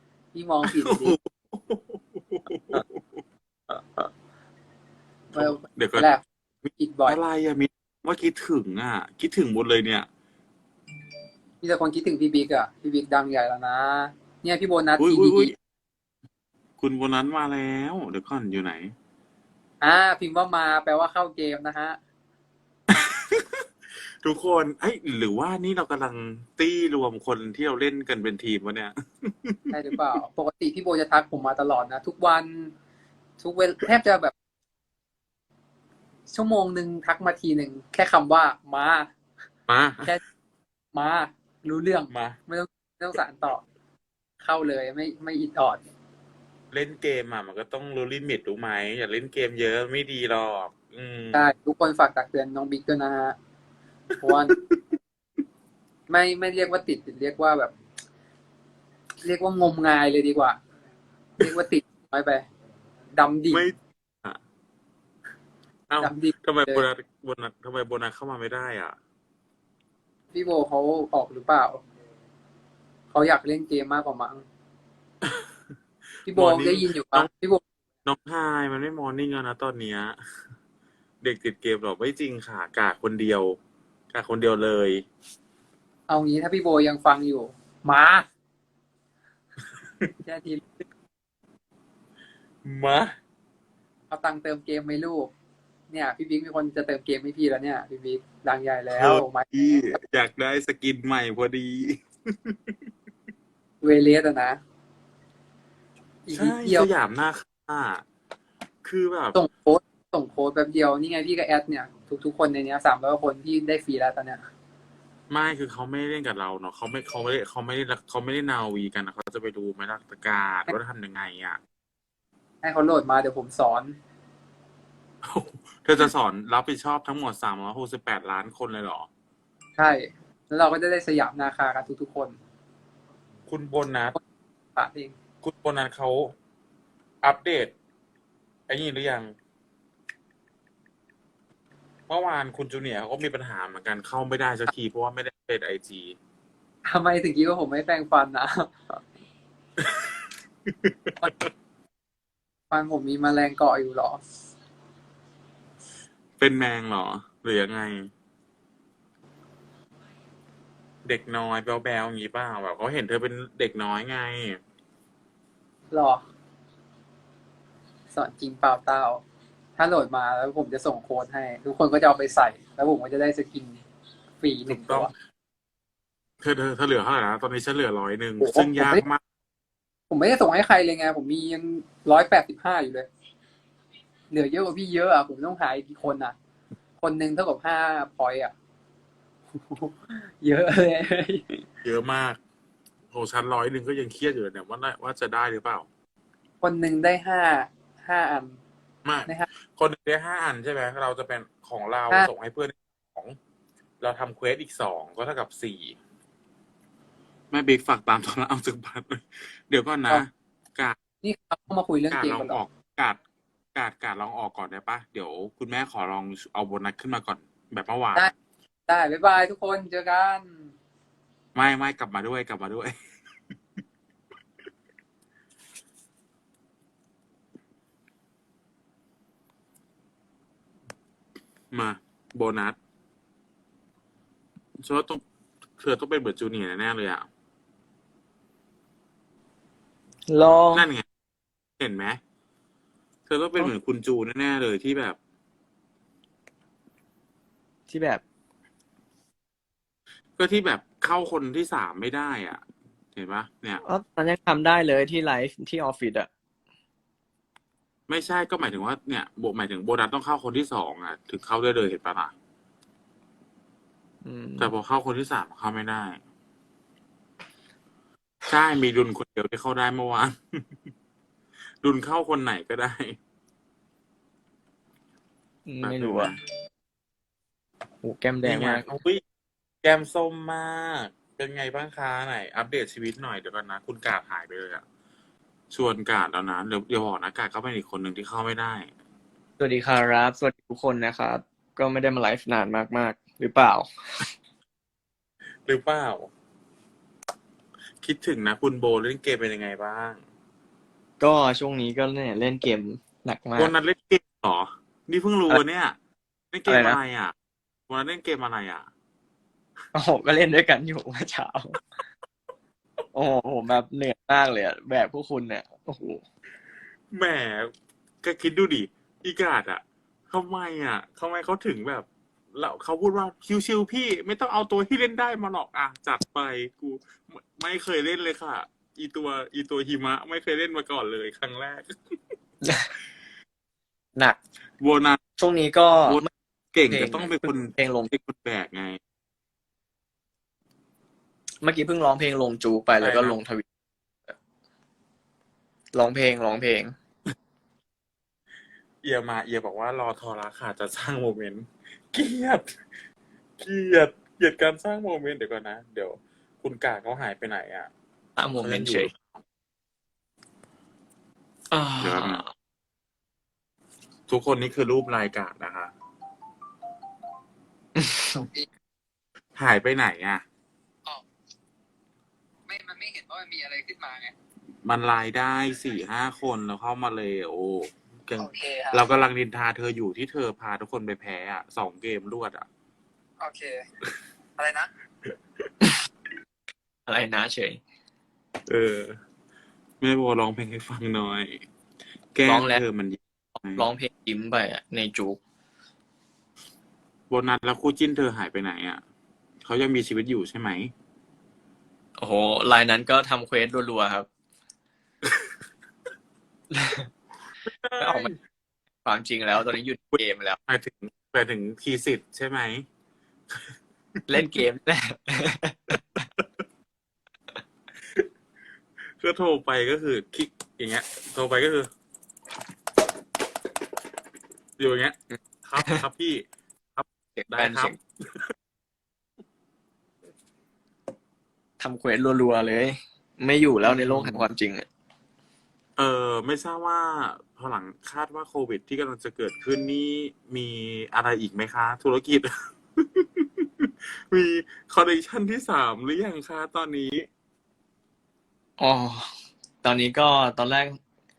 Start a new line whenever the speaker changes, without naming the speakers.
พี่มองผิดดิเดี๋
ยวก่อน
แรกผิดบ่อย
อะไรอะมีว่าคิดถึงอะคิดถึงหมดเลยเนี่ย
มีแต่คนคิดถึงพี่บิ๊กอะพี่บิ๊กดังใหญ่แล้วนะ เนี่ยพี่โบนัส
อุ้ย
ที
อุ้ยอุ้ยคุณโบนัสมาแล้ว เดี๋ยวก่อนอยู่ไหน
อ่าพิมพ์ว่ามาแปลว่าเข้าเกมนะฮะ
ทุกคนเอ้ยหรือว่านี่เรากำลังตี้รวมคนที่เราเล่นกันเป็นทีมวะเนี่ย
ใช่หรือเปล่า ปกติพี่โบจะทักผมมาตลอดนะ ทุกวัน ทุกเวลแทบจะแบบ ชั่วโมงหนึ่งทักมาทีหนึ่ง แค่คำว่า มา
มา
แค่มา รู้เรื่อง
มา
ไม่ต้องไม่ต้องสารต่อ เข้าเลยไม่ไม่อิดออด
เล่นเกมอะมันก็ต้องรู้ลิมิตรู้ไหมอย่าเล่นเกมเยอะไม่ดีหรอก อืม
ใช่ ทุกคนฝากตักเตือนน้องบิ๊กด้วยนะฮะ เพราะว่าไม่ไม่เรียกว่าติดเรียกว่าแบบ เรียกว่างมงายเลยดีกว่า เรียกว่าติดน้อยไปดำดิ
ไม่อะเอ้า
ดำดิ
ทำไมโบนัสโบนัสทำไมโบนัสเข้ามาไม่ได้อะ
พี่โบเขาออกหรือเปล่า เขาอยากเล่นเกมมากกว่ามั้งพี่โบ
Morning
ได้ยินอยู่ปะพี่โบ
น้องไฮายมันไม่มอร์นิ่งแล้วนะตอนเนี้ย เด็กติดเกมหรอกไม่จริงค่ะกาคนเดียว กาคนเดียวเลย
เอางี้ถ้าพี่โบยังฟังอยู่ มาแค่ที
มา
เอาตังค์เติมเกมไหมลูก เนี่ย พี่บิ๊กมีคนจะเติมเกมให้พี่แล้วเนี่ย พี่บิ๊กดังใหญ่แล้วมา
พี่อยากได้สกินใหม่พอดี
เวเลสอะนะอีกนิ
ใช่
ดเดียว
สยามหน้าค่าคือแบบ
ส่งโค้ด ส่งโค้ดแป๊บเดียว นี่ไงพี่ก็แอดเนี่ย ทุกๆคนในเนี้ยสามร้อยคนที่ได้ฟรีแล้วตอนเนี้ย
ไม่คือเขาไม่ได้เล่นกับเราเนาะเขาไม่เขาไม่ได้เขาไม่ได้เขาไม่ได้นาวีกันนะเขาจะไปดูไหมล่ะประกาศว่าทำยังไงอะ
ให้เขาโหลดมาเดี๋ยวผมสอน
เธอจะสอนรับผิดชอบทั้งหมดสามร้อยหกสิบแปดล้านคนเลยเหรอ
ใช่ แล้วเราก็จะได้สยามนาคากันทุกๆคน
คุณโบนัส
ฝากเอง
คุณโบนัสเขาอัปเดตไอ้นี่หรือยัง เมื่อวานคุณจูเนียร์เขาก็มีปัญหาเหมือนกันเข้าไม่ได้สักทีเพราะว่าไม่ได้เป็นไอจี
ทำไมถึงคิดว่าผมไม่แปรงฟันนะ ฟันผมมีแมลงเกาะอยู่เหรอ
เป็นแมงเหรอ หรือยังไง เด็กน้อยแบลๆอย่างนี้เปล่าแบบเขาเห็นเธอเป็นเด็กน้อยไง
หรอ สอนจริงเปล่าเต้า ถ้าโหลดมาแล้วผมจะส่งโค้ดให้ ทุกคนก็จะเอาไปใส่ แล้วผมก็จะได้สกินฟรีหนึ่ง
ถูกต้
ตั
อง
ว
เธอเธอเธอเหลือเท่าไหร่นะตอนนี้ฉันเหลือร้อยหนึ่ง
โอ้โห
ซึ่งยากมาก
ผมไม่ได้ส่งให้ใครเลยไง ผมมียังร้อยแปดสิบห้าอยู่เลย เหลือเยอะกว่าพี่เยอะอะ ผมต้องหาอีกกี่คนอะ คนหนึ่งเท่ากับห้าพอยต์อะ เยอะเลย
เยอะมากโอ้ฉันร้อยหนึ่งก็ยังเครียดอยู่เลยเนี่ยว่าได้ว่าจะได้หรือเปล่า
คนหนึ่งได้ห้าห้าอัน
ไม่
นะครับ
คนหนึ่งได้ห้าอันใช่ไหมเราจะเป็นของเรา
ห้า
ส่งให้เพื่อนสองเราทำเควสอีกสองก็เท่ากับสี่แม่บิ๊กฝากตามตอนละเอาสึกบัตรเลยเดี๋ยวก่อนนะ กาด
นี่เขามาคุยเรื่อง
กาด
เกม
ลอ
กั
ง
นเหร
อ
อ
อกกาดกาดกาดลองออกก่อนได้ปะเดี๋ยวคุณแม่ขอลองเอาโบนัสขึ้นมาก่อนแบบเมื่อวาน
ได้ได้บ๊ายบายทุกคนเจอกัน
ไม่ไม่กลับมาด้วยกลับมาด้วย มาโบนัสฉันว่าต้องเธอต้องเป็นเบิร์ดจูเนียร์แน่ๆเลยอะ
ลอง
นั่นไง เห็นไหม เธอต้องเป็นเหมือนคุณจูแน่ๆเลยที่แบบ
ที่แบบ
ก็ที่แบบเข้าคนที่สามไม่ได้อะ เห็นปะเนี่ย
อ๋อตอนยังทำได้เลยที่ไลฟ์ที่ออฟฟิศอะ
ไม่ใช่ก็หมายถึงว่าเนี่ยโบหมายถึงโบนัสต้องเข้าคนที่สองอะ ถึงเข้าได้เลยเห็นปะล่ะ
อืม
แต่พอเข้าคนที่สามเข้าไม่ได้ ใช่มีดุลคนเดียวที่เข้าได้เมื่อวาน ดุลเข้าคนไหนก็ได้
อืมไม่รู้อะโอ้แก้มแดงมาก
นี่ไอุ้ยแก้มส้มมาก เป็นไงบ้างคะไหน อัปเดตชีวิตหน่อยเดี๋ยวก่อนนะ คุณกาดหายไปเลยอะ ชวนกาดแล้วนะเดี๋ยวเดี๋ยวบอกนะกาดก็เป็นอีกคนหนึ่งที่เข้าไม่ได้
สวัสดีครับ สวัสดีทุกคนนะครับ ก็ไม่ได้มาไลฟ์นานมากๆ หรือเปล่า
หรือเปล่า คิดถึงนะ คุณโบเล่นเกมเป็นยังไงบ้าง
ก็ช่วงนี้ก็เนี่ยเล่นเกมหนักมาก
วันนั้นเล่นเกมเหรอ นี่เพิ่งรู้เนี่ย เล่นเกม
อะไรนะ
อะไรอะวันนั้นเล่นเกมอะไรอะ
โอ้โหก็เล่นด้วยกันอยู่เมื่อเช้า โอ้โหผมแบบเหนื่อย มากเลยอะแบบพวกคุณเนี่ยโอ้โห
แหมก็คิดดูดิอีกาดอะทำไมอะทำไมเขาถึงแบบแล้วเขาพูดว่าชิวๆพี่ ไม่ต้องเอาตัวที่เล่นได้มาหรอกอะจัดไปกูไม่ไม่เคยเล่นเลยค่ะ อีตัวอีตัวหิมะ ไม่เคยเล่นมาก่อนเลยครั้งแรก
หนัก
โวนา
ช่วงนี้ก็
โวนาเก่ง
เพลง
จะต้องเป็นคน
เพลงลง
เป็นคนแบกไง
เมื่อกี้เพิ่งร้องเพลงลงจูไปแล้วก็
อะไรนะ
ลงทวิต ร้องเพลงร้องเพลง
เอียมาเอียบอกว่ารอทอราค่ะจะสร้างโมเมนต์เกลียดเกลียดเกลียดการสร้างโมเมนต์เดี๋ยวก่อนนะ เดี๋ยว คุณกาเขาหายไปไหนอะ
ตามโมเมนต์เฉยอ่า
เดี๋ยวนะทุกคนนี่คือรูปรายการนะคะ หายไปไหนอะ
ไม่ มันไม่เห็นว่ามันมีอะไรขึ้นมาไง
มันรายได้สี่ห้าคนแล้วเข้ามาเลยโอ้เก่ง
โอเคครับ
เรากำลังดินทาเธออยู่ที่เธอพาทุกคนไปแพ้อะสองเกมรวดอะ
โอเค อะไรนะ
อะไรนะเฉย
เออ แม่โบร้องเพลงให้ฟังหน่อย แก้
ร้
ม
องแล้ว
เธอมันยิ้ม
ร้องเพลงยิ้มไปอะในจูก
โบนัสแล้วคู่จิ้นเธอหายไปไหนอะเขายังมีชีวิตอยู่ใช่ไหม
โอ้โหลายนั้นก็ทำเควสรัวๆครับไม่ ออกมาความจริงแล้ว ตอนนี้หยุดเกมแล้ว
หมายถึงหมายถึงทีสิทธ์ใช่ไหม
เล่นเกมแหละ
ก็โทรไปก็คือคลิกอย่างเงี้ย โทรไปก็คือ อยู่อย่างเงี้ย ครับครับพี่
เสียง
ได้
แบน
ครับ
เสียงทำเควสรัวๆเลย ไม่อยู่แล้วในโลกแห่งความจริงอะ
เออไม่ทราบว่าพอหลังคาดว่าโควิด ที่กำลังจะเกิดขึ้นนี่มีอะไรอีกไหมคะ ธุรกิจ มีคอนเนคชั่นที่สามหรือยังคะตอนนี้
อ๋อ ตอนนี้ก็ตอนแรก